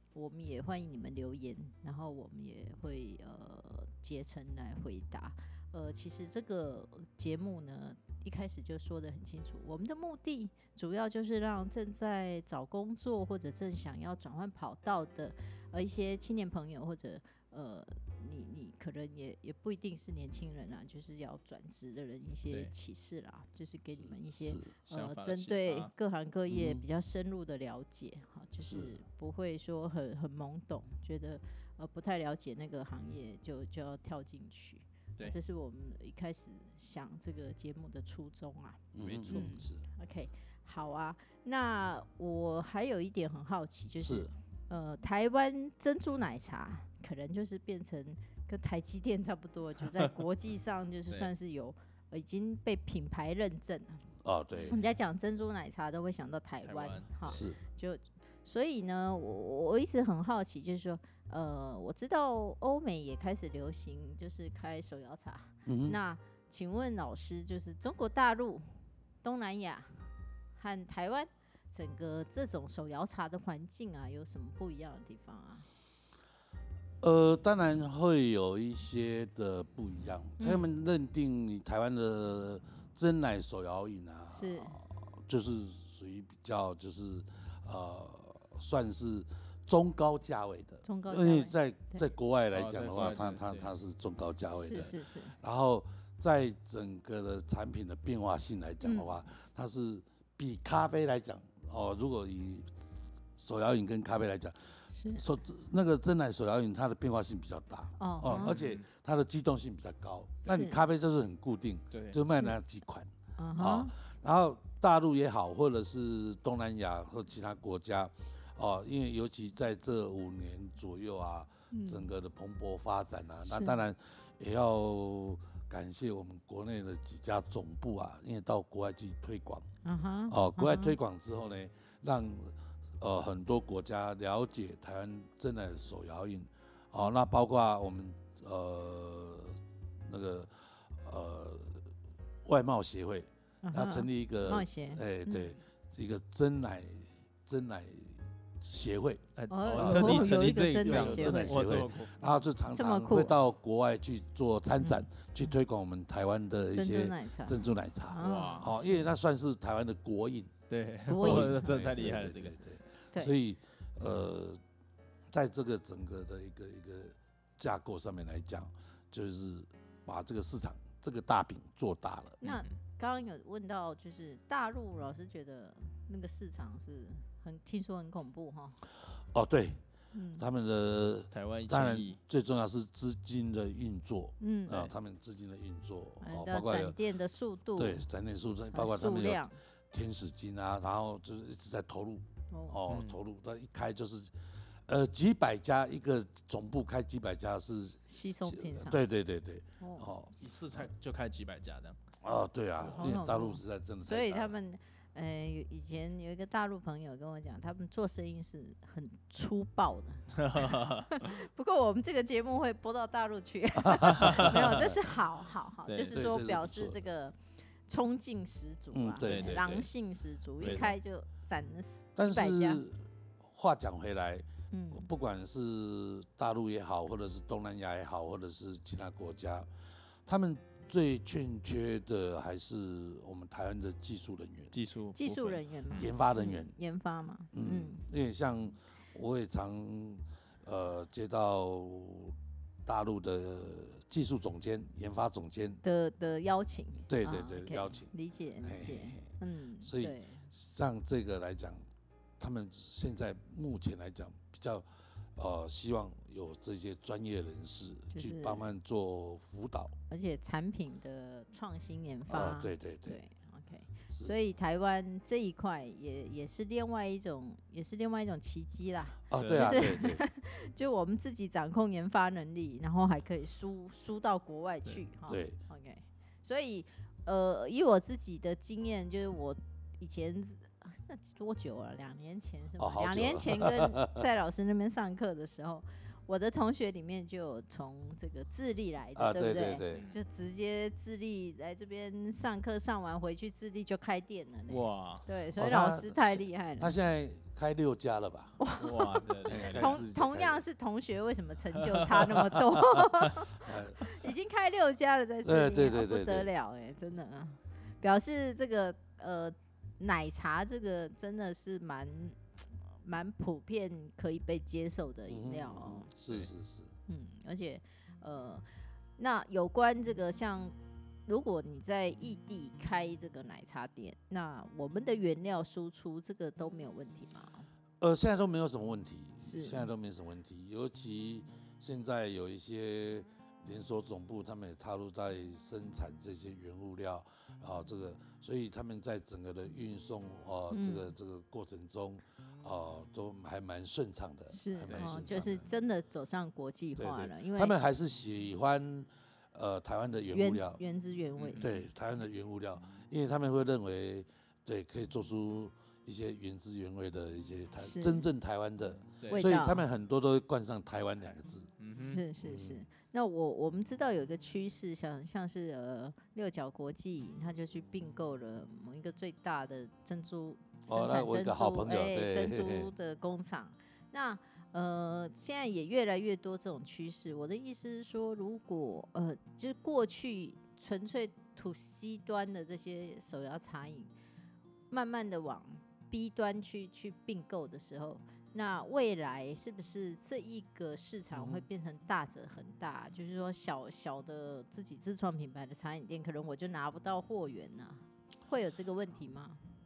我们也欢迎你们留言，然后我们也会呃竭诚来回答。呃，其实这个节目呢，一开始就说得很清楚，我们的目的主要就是让正在找工作或者正想要转换跑道的呃一些青年朋友，或者呃你你可能也也不一定是年轻人啦，就是要转职的人一些对启示啦，就是给你们一些是呃想，法的针启对发各行各业嗯哼比较深入的了解，哈、就是是不会说很很懵懂，觉得呃不太了解那个行业就就要跳进去。对这是我们一开始想这个节目的初衷啊。没嗯错嗯是 OK，好啊。那我还有一点很好奇，就是是呃，台湾珍珠奶茶可能就是变成跟台积电差不多，就在国际上就是对算是有呃已经被品牌认证了。哦，对我们在讲珍珠奶茶都会想到台台湾湾哈，是就所以呢，我我一直很好奇，就是说，呃，我知道欧美也开始流行就是开手摇茶，嗯哼那请问老师，就是中国大陆、东南亚和台湾整个这种手摇茶的环境啊，有什么不一样的地方啊？呃，当然会有一些的不一样，嗯他们认定你台湾的真奶手摇饮啊，是就是属于比较就是呃，算是中高价位的。中高价因为位，在对在国外来哦在讲的国话，外它对它对它是中高价位是的，是是，然后在整个的产品的变化性来讲的话，它是比咖啡来讲哦，如果以手摇饮跟咖啡来讲，是手那个真奶手摇饮它的变化性比较大哦哦，而嗯且它的机动性比较高。那你是咖啡就是很固定，对，就卖那几款啊啊哈，。然后大陆也好，或者是东南亚或其他国家。哦，因为尤其在这五年左右啊，整个的蓬勃发展啊。那嗯是当然也要感谢我们国内的几家总部啊，因为到国外去推广啊哈，哦，国外啊哈推广之后呢，让呃很多国家了解台湾真的手摇饮哦，那包括我们呃那个呃外贸协会，啊它哈成立一个冒险哎、对，一个真奶真奶协会。哎哦哦有自己有成一立个这真这奶样协的会哇这么酷然啊后就常这么常酷嗯会到国外去做参展，去推广我们台湾的一珍珠些奶茶，珍珠奶茶。啊好，因为那算是台湾的国饮，对，国营哇真对的太厉对害了，对哦这个对对对所以呃，在这个整个的一个一个架构上面来讲，就是把这个市场这个大饼做大了。那嗯刚刚有问到，就是大陆老师觉得那个市场是很听说很恐怖哈，哦，对，嗯他们的台湾当然一起最重要是资金的运作嗯，啊对，他们资金的运作哦嗯，包的括有展店的速度，对展点数字，还有包括他数们有量，天使金啊，然后就是一直在投入哦，哦嗯，投入，但一开就是。呃，几百家一个总部开几百家是，稀松平常，对对对对，哦，哦一次才就开几百家这样，哦，对啊，好因恐为大怖陆实在真的太所大了，以他们。呃，有以前有一个大陆朋友跟我讲，他们做生意是很粗暴的。 不过我们这个节目会播到大陆去， 没有，这是好好好，对就是对说这是表不示错这个冲劲十足嗯啊，对对对狼性十足，一对开就攒了十但几百家。是话讲回来，嗯，不管是大陆也好，或者是东南亚也好，或者是其他国家，他们最欠缺的还是我们台湾的技术人员、技术技部术分人员嘛，研发人员嗯。研发嘛，嗯嗯，因为像我也常呃接到大陆的技术总监、研发总监，的的邀请，对啊对对 OK，邀请理解理嘿解嘿，嘿嗯，所以对像这个来讲，他们现在目前来讲比较呃希望有这些专业人士就去是帮忙做辅导而且产品的创新研发，啊、对对对，对，OK，是所以台湾这一块也也是另外一种，也是另外一种奇迹啦，啊是对啊就对 对，就我们自己掌控研发能力，然后还可以输输到国外去哈。对，OK。所以呃，以我自己的经验，就是我以前啊那多久了？两年前是吗？哦好久两年了前跟 在老师那边上课的时候，我的同学里面就有从这个智利来的，啊对不对对对，就直接智利来这边上课，上完回去智利就开店了呢。哇对，所以哦他老师太厉害了。他现在开六家了吧？哇，对 对对开自同己同开样的是同学，为什么成 就差那么多？呃已经开六家了，在这哎里、对哦对不对得对了哎、真的啊，表示这个呃奶茶这个真的是蛮蛮普遍可以被接受的饮料哦嗯，是是是，嗯，而且呃，那有关这个像。如果你在异地开这个奶茶店，那我们的原料输出这个都没有问题吗？呃现在都没有什么问题，是现在都没什么问题，尤其现在有一些。连锁总部他们也踏入在生产这些原物料，然后这个，所以他们在整个的运送哦、呃这个嗯这个过程中，哦、都还蛮顺畅的，是还蛮哦顺，就畅是的真的走上国际对化对了，因为他们还是喜欢呃台湾的原原物料，嗯原嗯汁原味，对台湾的原物料，因为他们会认为对可以做出一些原汁原味的一些台是真正台湾的，味对，所以道他们很多都会冠上台湾两个字。嗯哼，是是嗯是，那我我们知道有一个趋势，像像是呃六角国际，它就去并购了某一个最大的珍珠哦生那产我一珍个好珠朋友哎对珍嘿嘿珠的工厂。那呃现在也越来越多这种趋势。我的意思是说，如果呃就是过去纯粹土 C 端的这些手摇茶饮，慢慢的往 B 端去去并购的时候，那未来是不是这一个嗯市场会变成大者很大？就是说小小的自己自创品牌的茶饮店，可能我就拿不到货源呐、会有这个问题吗？